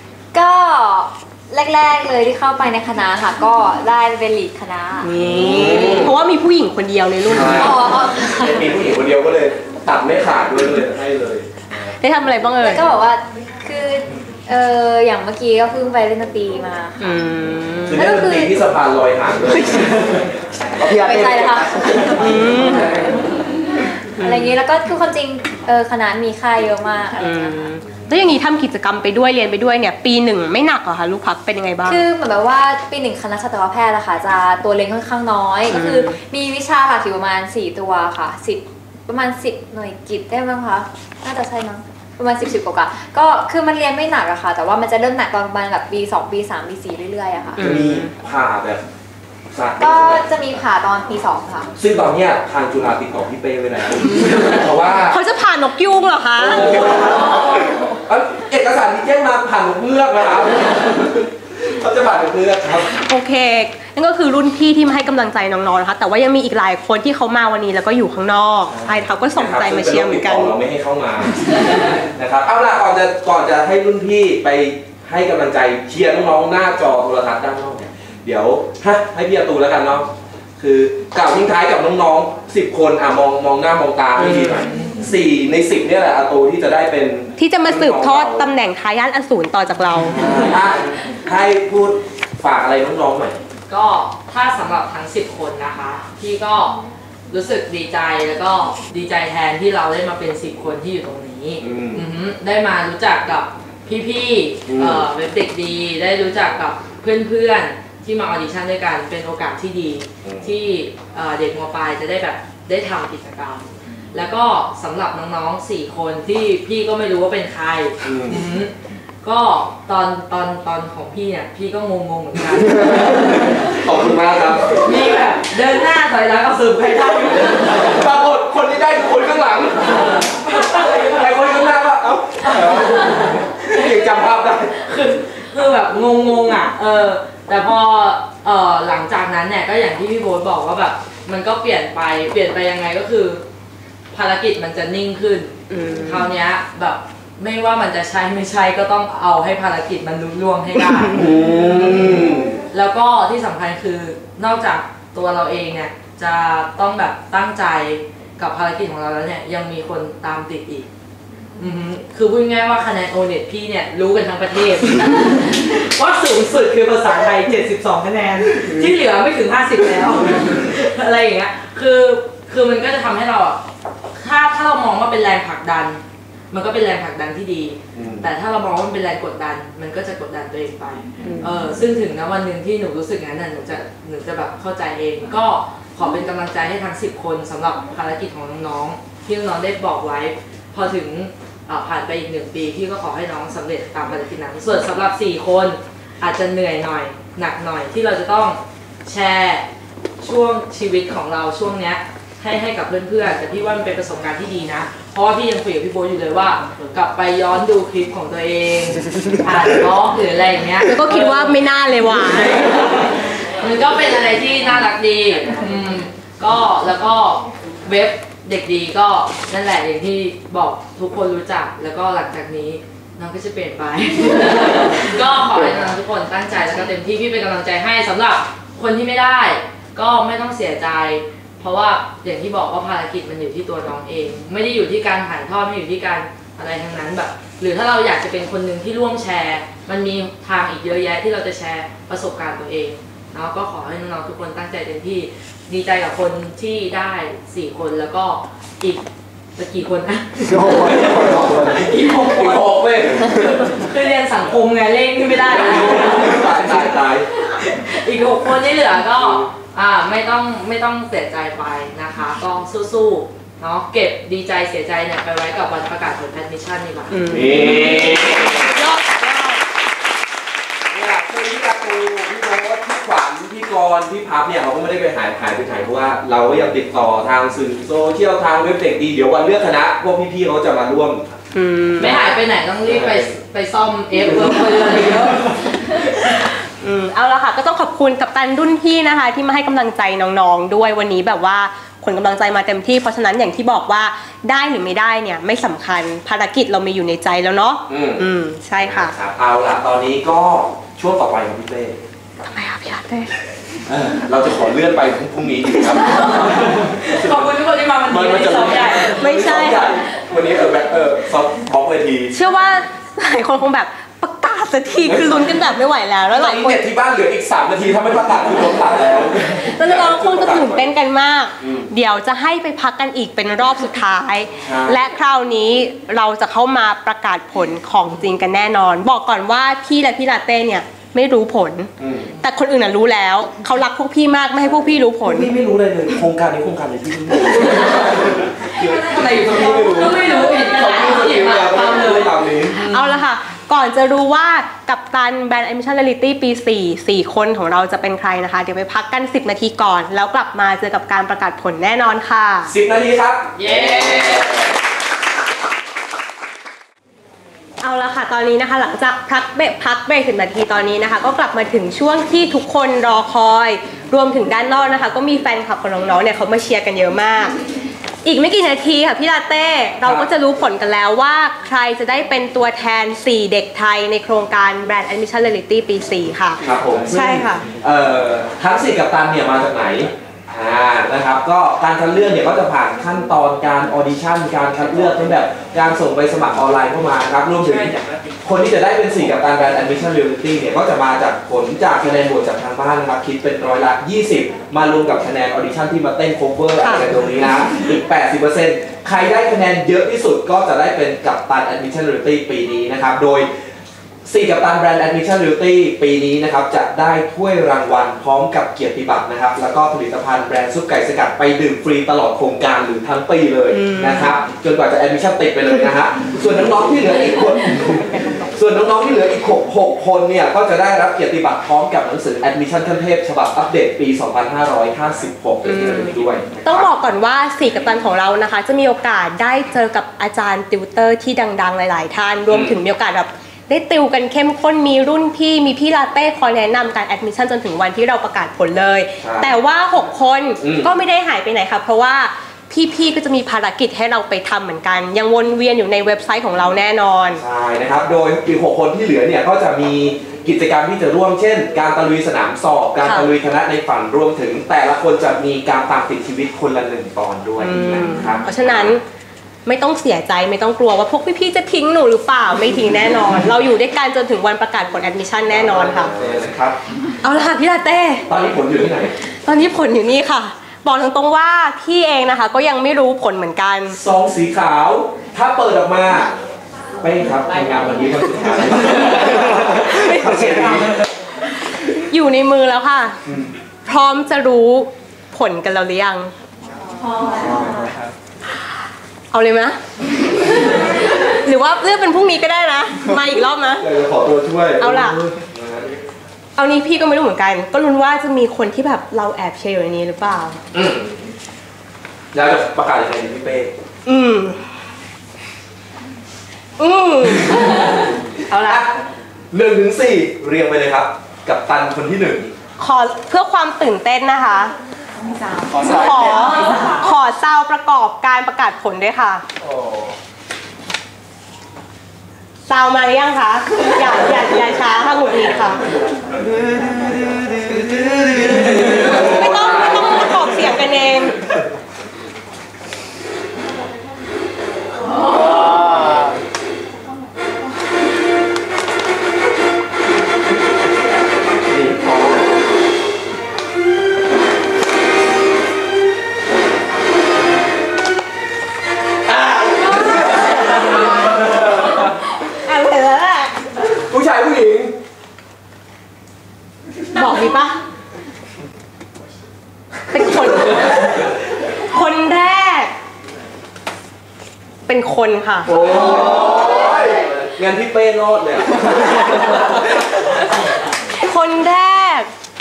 ก็แรกๆเลยที่เข้าไปในคณะค่ะ ก็ได้เป็นลีดคณะนี่ เพราะว่ามีผู้หญิงคนเดียวในรุ่นนี้ อ๋ออ๋อมีผู้หญิงคนเดียวก็เลย ตัดไม่ขาดด้วยเลยให้เลย ได้ทำอะไรบ้างเอ่แล้ยวก็บอกว่าคือเอออย่างเมื่อกี้ก็เพิ่งไปเล่นดนตรีมาค่ะอืมคือเล่นดนตรีที่สะพานลอยห่างด้วยเอาพี่อาร์ตไม่เต้นใช่นะคะอะไรอย่างนี้แล้วก็คือความจริงเออคณะมีค่ายเยอะมากอะไรอือย่างเงี้ยมแล้วอย่างนี้ทำกิจกรรมไปด้วยเรียนไปด้วยเนี่ยปีหนึ่งไม่หนักเหรอคะลูกพับเป็นยังไงบ้างคือเหมือนแบบว่าปีหนึ่งคณะสัตวแพทย์อะค่ะจะตัวเรียนค่อนข้างน้อยก็คือมีวิชาหลักอยู่ประมาณ 4 ตัวค่ะ10 ประมาณ 10 หน่วยกิจได้มั้งคะน่าจะใช่มั้งประมาณ 10 10กว่าๆก็คือมันเรียนไม่หนักอะค่ะ แต่ว่ามันจะเริ่มหนักตอนประมาณแบบปี2ปี3ปี4เรื่อยๆอะค่ะ จะมีผ่าแบบสัตว์ก็ใช่ไหมจะมีผ่าตอนปี2ค่ะ ซึ่งตอนเนี้ยทางจุฬาติดต่อพี่เป้ไว้แล้ว เพราะว่าเขาจะผ่านนกยุงเหรอคะ เอ้าเอกสารที่แจ้งมาผ่านนกเงือกนะครับ เขาจะผ่านนกเงือกครับโอเค นั่นก็คือรุ่นพี่ที่มาให้กำลังใจน้องๆนะคะ แต่ว่ายังมีอีกหลายคนที่เขามาวันนี้แล้วก็อยู่ข้างนอกใช่เขาก็ส่งใจมาเชียร์เหมือนกัน เราไม่ให้เข้ามานะครับเอาล่ะก่อนจะก่อนจะให้รุ่นพี่ไปให้กำลังใจเชียร์น้องๆหน้าจอโทรทัศน์ด้านนอกเนี่ยเดี๋ยวฮะให้พี่อาตูแล้วกันเนาะคือกล่าวทิ้งท้ายกับน้องๆสิบคนอะมองมองหน้ามองตาให้ดีหน่อย สี่ในสิบเนี่ยแหละอาตูที่จะได้เป็นที่จะมาสืบทอดตำแหน่งทายาทอสูรต่อจากเรา อะให้พูดฝากอะไรน้องๆหน่อย ก็ถ้าสำหรับทั้ง 10 คนนะคะ พี่ก็รู้สึกดีใจแล้วก็ดีใจแทนที่เราได้มาเป็น 10 คนที่อยู่ตรงนี้อืมอือฮึได้มารู้จักกับพี่อืม ๆเอ่อเป็นเด็กดี ได้รู้จักกับเพื่อนๆที่มาออดิชั่นด้วยกันเป็นโอกาสที่ดี ที่เอ่อเด็กมปลายจะได้แบบได้ทำกิจกรรม แล้วก็สำหรับน้องๆ4คนที่พี่ก็ไม่รู้ว่าเป็นใครอืม อือฮึก็ตอนตอนตอนของพี่เนี่ยพี่ก็งงๆเหมือนกัน ขอบคุณมากครับ มีแบบเดินหน้าถอยหลังเอาสืบใครได้ ปรากฏคนที่ได้คือคนข้างหลังไอ้คนข้างหน้าก็เอ้ายังจำภาพได้ คือคือแบบงงๆอะ เออ แต่พอเออหลังจากนั้นเนี่ยก็อย่างที่พี่โบ๊ทบอกว่าแบบ มันก็เปลี่ยนไป เปลี่ยนไปยังไงก็คือ ภารกิจมันจะนิ่งขึ้นอืมคราวเนี้ยแบบไม่ว่ามันจะใช่ไม่ใช่ก็ต้องเอาให้ภารกิจมันลุล่วงให้ได้อืมแล้วก็ที่สำคัญคือนอกจากตัวเราเองเนี่ยจะต้องแบบตั้งใจกับภารกิจของเราแล้วเนี่ยยังมีคนตามติดอีกอือหือคือพูดง่ายๆว่าคะแนนโอเน็ตพี่เนี่ยรู้กันทั้งประเทศ ว่าสูงสุดคือภาษาไทย 72 คะแนน ที่เหลือไม่ถึง 50 แล้ว อะไรอย่างเงี้ยคือคือมันก็จะทำให้เราอะ ถ้าถ้าเรามองว่าเป็นแรงผลักดัน มันก็เป็นแรงผลักดันที่ดี อืม แต่ถ้าเรามองว่ามันเป็นแรงกดดัน มันก็จะกดดันตัวเองไป อืม เออซึ่งถึงนะวันหนึ่งที่หนูรู้สึกงั้นน่ะหนูจะหนูจะแบบเข้าใจเอง ก็ขอเป็นกำลังใจให้ทั้ง 10 คนสำหรับภารกิจของน้องๆที่น้องๆได้บอกไว้ พอถึงเอ่อผ่านไปอีกหนึ่งปีพี่ก็ขอให้น้องสำเร็จตามภารกิจนั้นส่วนสำหรับ 4 คนอาจจะเหนื่อยหน่อย หนักหน่อยที่เราจะต้องแชร์ช่วงชีวิตของเราช่วงเนี้ย ให้ให้กับเพื่อนๆแต่พี่ว่ามันเป็นประสบการณ์ที่ดีนะ เพราะว่าพี่ยังคุยกับพี่โบ๊ทอยู่เลยว่า กลับไปย้อนดูคลิปของตัวเองอ่านบล็อกหรืออะไรอย่างเงี้ย แล้วก็คิดว่าไม่น่าเลยว่ะ มันก็เป็นอะไรที่น่ารักดี อืม ก็แล้วก็เว็บเด็กดีก็นั่นแหละอย่างที่บอกทุกคนรู้จัก แล้วก็หลังจากนี้น้องก็จะเปลี่ยนไป ก็ขอให้น้องๆทุกคนตั้งใจแล้วก็เต็มที่พี่เป็นกำลังใจให้สำหรับคนที่ไม่ได้ ก็ไม่ต้องเสียใจ เพราะว่าอย่างที่บอกว่าภารกิจมันอยู่ที่ตัวน้องเอง ไม่ได้อยู่ที่การถ่ายทอดไม่อยู่ที่การอะไรทั้งนั้นแบบ หรือถ้าเราอยากจะเป็นคนหนึ่งที่ร่วมแชร์ มันมีทางอีกเยอะแยะที่เราจะแชร์ประสบการณ์ตัวเองเนาะก็ขอให้น้องๆทุกคนตั้งใจเต็มที่ดีใจกับคนที่ได้สี่คนแล้วก็อีกจะกี่คนนะอีกหกคอีกนหกเว้ยคือเรียนสังคมไงเลขนี่ไม่ได้ตายตายตายอีกหกคนที่เหลือก็ อ่าไม่ต้องไม่ต้องเสียใจไปนะคะก็สู้ๆเนาะเก็บดีใจเสียใจเนี่ยไปไว้กับวันประกาศผลแพทมิชชั่นดีกว่าอืม นี่ยอดยอด เนี่ยคือพี่ตาตูพี่โบ๊ทพี่ขวัญพี่กรรที่พับเนี่ยเขาก็ไม่ได้ไปหายหายไปไหนเพราะว่าเราก็ยังติดต่อทางสื่อโซเชียลทางเว็บเด็กดีเดี๋ยววันเลือกคณะพวกพี่ๆเขาจะมาร่วม อืม ไม่หายไปไหนต้องรีบไปไปซ่อมเอฟเวิร์กเลยเยอะ อืมเอาละค่ะก็ต้องขอบคุณกับตันรุ่นพี่นะคะ ที่มาให้กำลังใจน้องๆด้วยวันนี้แบบว่าขนกำลังใจมาเต็มที่เพราะฉะนั้นอย่างที่บอกว่าได้หรือไม่ได้เนี่ยไม่สำคัญภารกิจเรามีอยู่ในใจแล้วเนาะอืมอืมใช่ค่ะครับเอาละตอนนี้ก็ช่วงต่อไปของพี่เต้ทำไมครับพี่อาเต้เออเราจะขอเลื่อนไปพรุ่งนี้ดีครับ ขอบคุณทุกคนที่มาวันมันนี้มันจะสองใหญ่ไม่ใช่วันนี้เออแบ็คเออซอฟต์บล็อกเวทีเชื่อว่าหลายคนคงแบบประกาศ สักทีคือลุ้นกันแบบไม่ไหวแล้ว แล้วหตอลานยนี้คนเน็ตที่บ้านเหลืออีก 3 นาทีถ้าไม่ประกาศคือโดนตัดแล้วแล้วน้องๆคงจะตื่นเต้นกันมากอืมเดี๋ยวจะให้ไปพักกันอีกเป็นรอบสุดท้ายใช่และคราวนี้เราจะเข้ามาประกาศผลของจริงกันแน่นอน บอกก่อนว่าพี่และพี่ลาเต้เนี่ยไม่รู้ผลอืมแต่คนอื่นน่ะรู้แล้ว เขารักพวกพี่มากไม่ให้พวกพี่รู้ผล พี่ไม่รู้เลยเลยโครงการนี้โครงการอะไรที่ไม่รู้อะไรอยู่ตรงนี้ก็ไม่รู้ผิดเขาไม่รู้หยิบมาแล้วฟังไม่เลรู้ยตามนี้เอาละค่ะ ก่อนจะรู้ว่ากับตันแบรนด์ Admission Reality ปี 4 4 คนของเราจะเป็นใครนะคะ เดี๋ยวไปพักกัน 10 นาทีก่อน แล้วกลับมาเจอกับการประกาศผลแน่นอนค่ะ 10 นาทีครับ เย้เอาละค่ะตอนนี้นะคะหลังจากพักเบรกพักเบรกสิบนาทีตอนนี้นะคะ ก็กลับมาถึงช่วงที่ทุกคนรอคอย รวมถึงด้านนอกนะคะ ก็มีแฟนคลับของน้องๆเนี่ยเขามาเชียร์กันเยอะมาก อีกไม่กี่นาทีค่ะพี่ลาเต้เราก็จะรู้ผลกันแล้วว่าใครจะได้เป็นตัวแทน 4 เด็กไทยในโครงการ Brand Admission Reality ปี 4 ค่ะ ครับผมใช่ค่ะ เอ่อทั้งสี่กัปตันเนี่ยมาจากไหน อ่านะครับก็การคัดเลือกเนี่ยก็จะผ่านขั้นตอนการออดิชั่นการคัดเลือกทั้งแบบการส่งไปสมัครออนไลน์เข้ามาครับรวมถึงคนที่จะได้เป็นสี่กัปตันแบรนด์ Admission Reality เนี่ยก็จะมาจากผลจากคะแนนโหวตจากทางบ้านนะครับคิดเป็นร้อยละ 20 มารวมกับคะแนนออดิชั่นที่มาเต้นโคเวอร์อะไรตรงนี้นะอีก 80%ใครได้คะแนนเยอะที่สุดก็จะได้เป็นกัปตัน Admission Reality ปีนี้นะครับโดย สี่กับตันแบรนด์ Admission Beauty ปีนี้นะครับจะได้ถ้วยรางวัลพร้อมกับเกียรติบัตรนะครับ แล้วก็ผลิตภัณฑ์แบรนด์ซุปไก่สกัดไปดื่มฟรีตลอดโครงการหรือทั้งปีเลยนะครับจนกว่าจะ admission ติดไปเลยนะฮะส่วนน้องๆที่เหลืออีกคน ส่วนน้องๆที่เหลืออีกหกหกคนเนี่ยก็จะได้รับเกียรติบัตรพร้อมกับหนังสือ Admission ขั้นเทพฉบับอัปเดตปี 2556เป็นที่ระลึกด้วยนะครับต้องบอกก่อนว่าสี่กัปตันของเรานะคะ จะมีโอกาสได้เจอกับอาจารย์ติวเตอร์ที่ดัง ๆ หลาย ๆ ท่านรวมถึงมีโอกาสแบบ ได้ติวกันเข้มข้นมีรุ่นพี่มีพี่ลาเต้คอยแนะนำการแอดมิชชั่นจนถึงวันที่เราประกาศผลเลยใช่แต่ว่า 6 คนอืม ก็ไม่ได้หายไปไหนค่ะเพราะว่าพี่ๆก็จะมีภารกิจให้เราไปทำเหมือนกัน ยังวนเวียนอยู่ในเว็บไซต์ของเราแน่นอน ใช่นะครับ โดยอีก6คนที่เหลือเนี่ยก็จะมีกิจกรรมที่จะร่วมเช่น การตะลุยสนามสอบ การค่ะตะลุยคณะในฝันรวมถึง แต่ละคนจะมีการตามติดชีวิตคนละหนึ่งตอนด้วยอืมนะครับเพราะฉะนั้น ไม่ต้องเสียใจไม่ต้องกลัวว่าพวกพี่ๆจะทิ้งหนูหรือเปล่าไม่ทิ้งแน่นอน เราอยู่ด้วยกันจนถึงวันประกาศผลแอดมิชชั่นแน่นอนค่ะนะครับ เอาละค่ะพี่ลาเต้ตอนนี้ผลอยู่ที่ไหน ตอนนี้ผลอยู่นี่ค่ะ บอกตรงๆว่าพี่เองนะคะ ก็ยังไม่รู้ผลเหมือนกัน ซองสีขาว ถ้าเปิดออกมาเป้งครับทำงานวันนี้วันสุดท้ายทำเสร็จแล้วอยู่ในมือแล้วค่ะ พร้อมจะรู้ผลกันแล้วหรือยัง เอาเลยไหมยหรือว่าเลือกเป็นพรุ่งนี้ก็ได้นะ มาอีกรอบนะเดี๋ยวขอตัวช่วยเอาล่ะ เอานี้พี่ก็ไม่รู้เหมือนกัน ก็ลุ้นว่าจะมีคนที่แบบเราแอบเชียร์อยู่ในนี้หรือเปล่า อืมแล้วจะประกาศยังไงดีพี่เป้อืม อืม เอาละหนึ่งถึงสี่เรียงไปเลยครับ กับตันคนที่หนึ่งขอเพื่อความตื่นเต้นนะคะ ขอขอซาวประกอบการประกาศผลด้วยค่ะซาวมาหรือยังคะ อย่าอย่าอย่าช้าค่ะหงุดหงิดค่ะ เป็นคนค่ะ โอ้ยงั้นพี่เป้รอดเลยอะคนแรก